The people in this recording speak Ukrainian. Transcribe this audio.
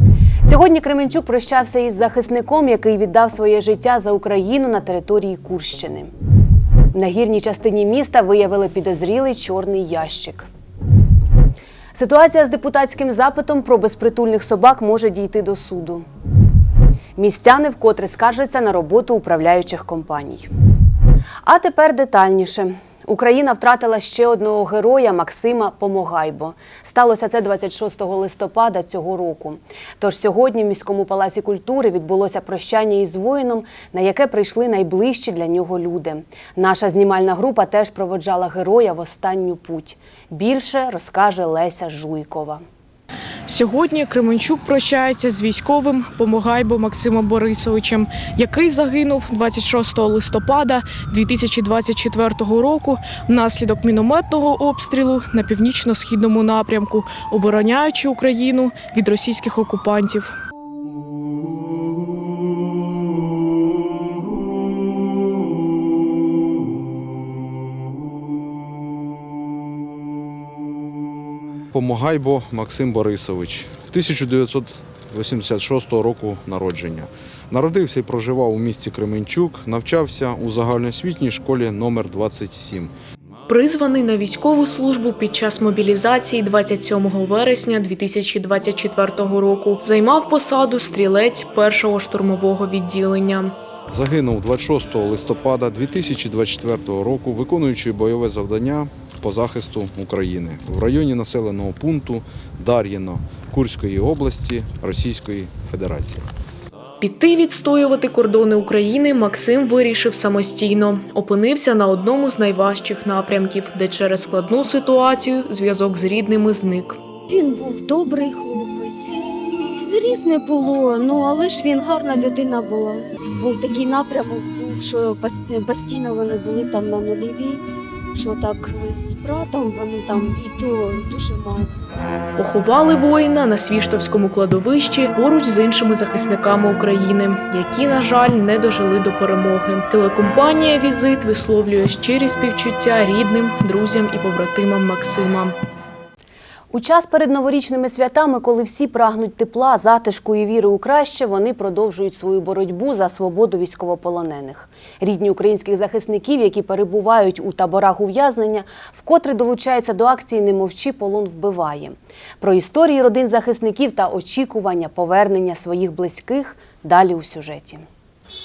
Сьогодні Кременчук прощався із захисником, який віддав своє життя за Україну на території Курщини. На гірній частині міста виявили підозрілий чорний ящик. Ситуація з депутатським запитом про безпритульних собак може дійти до суду. Містяни вкотре скаржаться на роботу управляючих компаній. А тепер детальніше. Україна втратила ще одного героя Максима Помогайбо. Сталося це 26 листопада цього року. Тож сьогодні в міському палаці культури відбулося прощання із воїном, на яке прийшли найближчі для нього люди. Наша знімальна група теж проводжала героя в останню путь. Більше розкаже Леся Жуйкова. Сьогодні Кременчук прощається з військовим Помогайбо Максимом Борисовичем, який загинув 26 листопада 2024 року внаслідок мінометного обстрілу на північно-східному напрямку, обороняючи Україну від російських окупантів. Помогайбо Максим Борисович 1986 року народження. Народився і проживав у місті Кременчук, навчався у загальноосвітній школі номер 27. Призваний на військову службу під час мобілізації 27 вересня 2024 року, займав посаду стрілець першого штурмового відділення. Загинув 26 листопада 2024 року, виконуючи бойове завдання по захисту України в районі населеного пункту Дар'їно Курської області Російської Федерації. Піти відстоювати кордони України Максим вирішив самостійно. Опинився на одному з найважчих напрямків, де через складну ситуацію зв'язок з рідними зник. Він був добрий хлопець. Різне було, ну але ж він гарна людина була. Був такий напрямок, був, що пос- постійно вони були там на нульовій, що так з братом вони там і то дуже мало. Поховали воїна на Свіштовському кладовищі поруч з іншими захисниками України, які, на жаль, не дожили до перемоги. Телекомпанія Візит висловлює щирі співчуття рідним, друзям і побратимам Максима. У час перед новорічними святами, коли всі прагнуть тепла, затишку і віри у краще, вони продовжують свою боротьбу за свободу військовополонених. Рідні українських захисників, які перебувають у таборах ув'язнення, вкотре долучаються до акції Не мовчи, полон вбиває. Про історії родин захисників та очікування повернення своїх близьких далі у сюжеті.